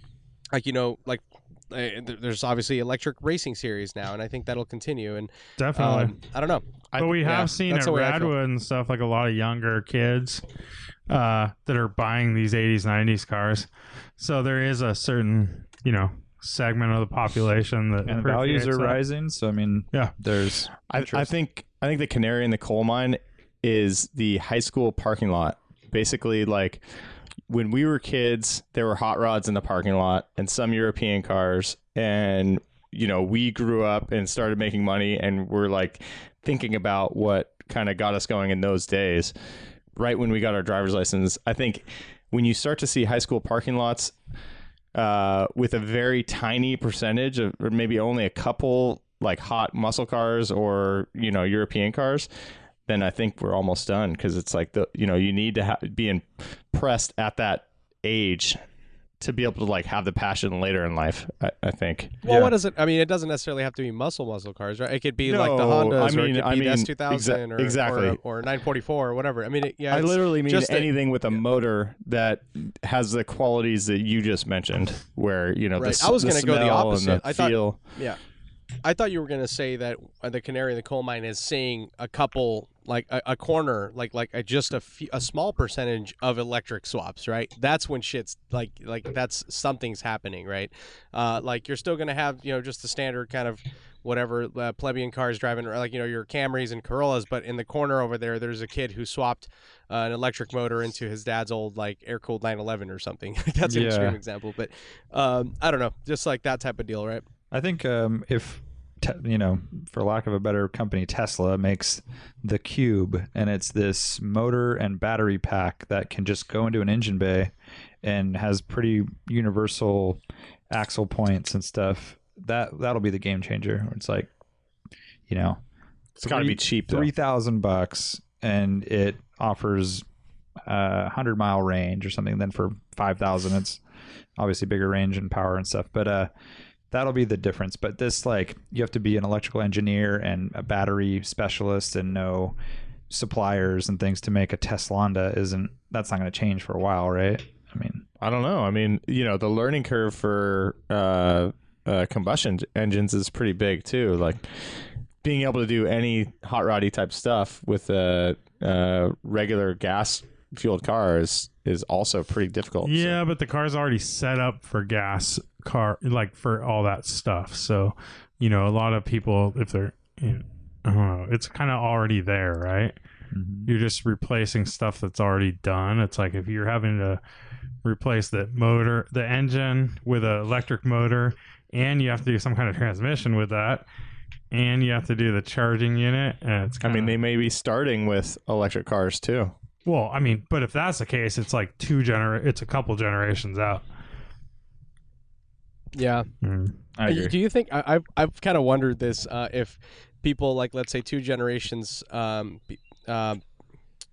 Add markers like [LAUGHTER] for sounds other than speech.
like you know like uh, there- there's obviously electric racing series now and i think that'll continue and Definitely. um, i don't know but we have yeah, seen that's at the way I feel. Radwood and stuff like a lot of younger kids uh, that are buying these 80s 90s cars. So there is a certain you know segment of the population that And the values are appreciates that. rising, so I mean, Yeah. there's I, I think I think the canary in the coal mine is the high school parking lot. Basically, like when we were kids, there were hot rods in the parking lot and some European cars, and you know we grew up and started making money, and we're like thinking about what kind of got us going in those days. Right when we got our driver's license, I think when you start to see high school parking lots uh, with a very tiny percentage of, or maybe only a couple like hot muscle cars or you know European cars, then I think we're almost done because it's like the you know you need to ha- be impressed at that age to be able to like have the passion later in life. I, I think. well what is it i mean it doesn't necessarily have to be muscle muscle cars right it could be like the No, hondas I or it mean- could be I the mean, s2000 exa- or, exactly. or, or 944 or whatever i mean it, yeah I it's- literally mean just that- anything with a motor that has the qualities that you just mentioned, where you know Right. the, s- I was the gonna go the smell opposite. And the I thought- feel. yeah i thought you were going to say that uh, the canary in the coal mine is seeing a couple like a, a corner like like a, just a, few, a small percentage of electric swaps right that's when shit's like like that's something's happening right uh like you're still going to have you know just the standard kind of whatever uh, plebeian cars driving or like you know your camrys and corollas but in the corner over there there's a kid who swapped uh, an electric motor into his dad's old like air-cooled 911 or something [LAUGHS] that's an Yeah. extreme example but um i don't know just like that type of deal right I think um, if te- you know, for lack of a better company, Tesla makes the Cube, and it's this motor and battery pack that can just go into an engine bay, and has pretty universal axle points and stuff. That that'll be the game changer. It's like, you know, It's got to be cheap. Though. three thousand bucks, and it offers a hundred mile range or something. Then for five thousand, it's obviously bigger range and power and stuff. But uh, that'll be the difference. But this, like, you have to be an electrical engineer and a battery specialist and know suppliers and things to make a Teslanda. Isn't that's not going to change for a while, right? I mean, I don't know. I mean, you know, the learning curve for uh, uh, combustion engines is pretty big too. Like being able to do any hot roddy type stuff with a uh, regular gas fueled car is, is also pretty difficult. so- Yeah, but the car's already set up for gas car, like for all that stuff. So, you know, a lot of people, if they're, you know, I don't know, it's kind of already there, right? You're just replacing stuff that's already done. It's like if you're having to replace the motor, the engine with an electric motor, and you have to do some kind of transmission with that, and you have to do the charging unit. And it's I kind mean, of, they may be starting with electric cars too. well, I mean, but if that's the case, it's like two gener, it's a couple generations out. yeah Hmm. Mm. I Do- Do you think I, I've I've kind of wondered this uh, if people like let's say two generations um, be, um